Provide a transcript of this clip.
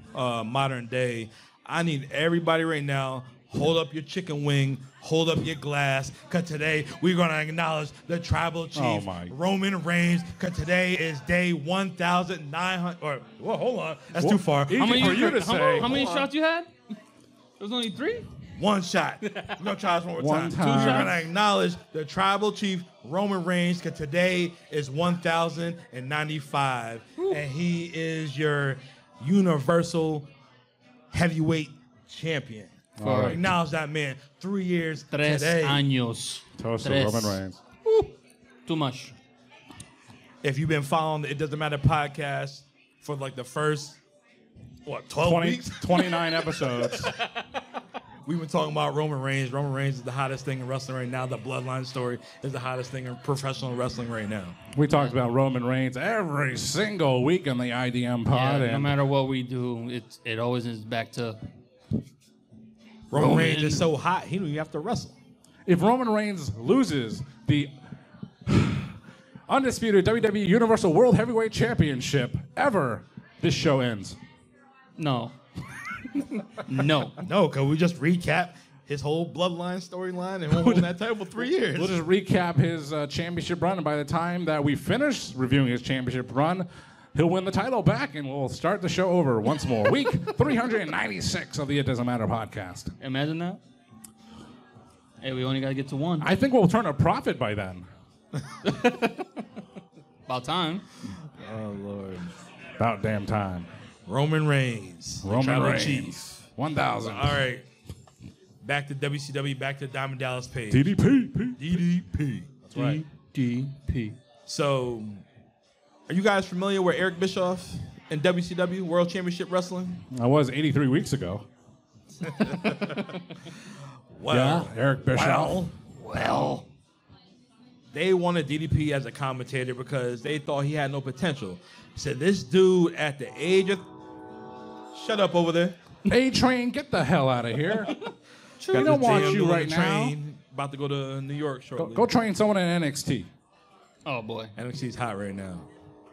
uh, modern day, I need everybody right now hold up your chicken wing, hold up your glass, because today we're going to acknowledge the tribal chief Oh, my. Roman Reigns, because today is day 1,900. Or, whoa, hold on. That's too far. Easy for you to how, say. how many Hold on. shots you had? There was only three. One shot. We're gonna try this one more One time. time. We're Two gonna shots? acknowledge the tribal chief Roman Reigns because today is 1,095, and he is your universal heavyweight champion. All right. Acknowledge that man. Three years Tres today. años. Toast to Tres. Roman Reigns. Too much. If you've been following the It Doesn't Matter podcast for like the first what 12 20, weeks, 29 episodes. We've been talking about Roman Reigns. Roman Reigns is the hottest thing in wrestling right now. The Bloodline story is the hottest thing in professional wrestling right now. We talked about Roman Reigns every single week on the IDM pod. Yeah, no and matter what we do, it it always is back to Roman Roman. Reigns is so hot, he don't even have to wrestle. If Roman Reigns loses the undisputed WWE Universal World Heavyweight Championship ever, this show ends. No. no. No, because we just recap his whole bloodline storyline and hold that title for three years. We'll just recap his uh, championship run, and by the time that we finish reviewing his championship run, he'll win the title back, and we'll start the show over once more. Week 396 of the It Doesn't Matter podcast. Imagine that. Hey, we only got to get to one. I think we'll turn a profit by then. About time. Oh Lord. About damn time. Roman Reigns. the Roman Tribal Reigns. Chief. 1,000. All right. Back to WCW, back to Diamond Dallas Page. DDP. DDP. That's right. DDP. So, are you guys familiar with Eric Bischoff and WCW World Championship Wrestling? I was 83 weeks ago. Well, Eric Bischoff. Well, well. They wanted DDP as a commentator because they thought he had no potential. So this dude at the age of shut up over there. A train, get the hell out of here. we Got don't this want damn you dude on right the now. train, About to go to New York Go, shortly. go train someone in NXT. Oh, boy. NXT's hot right now.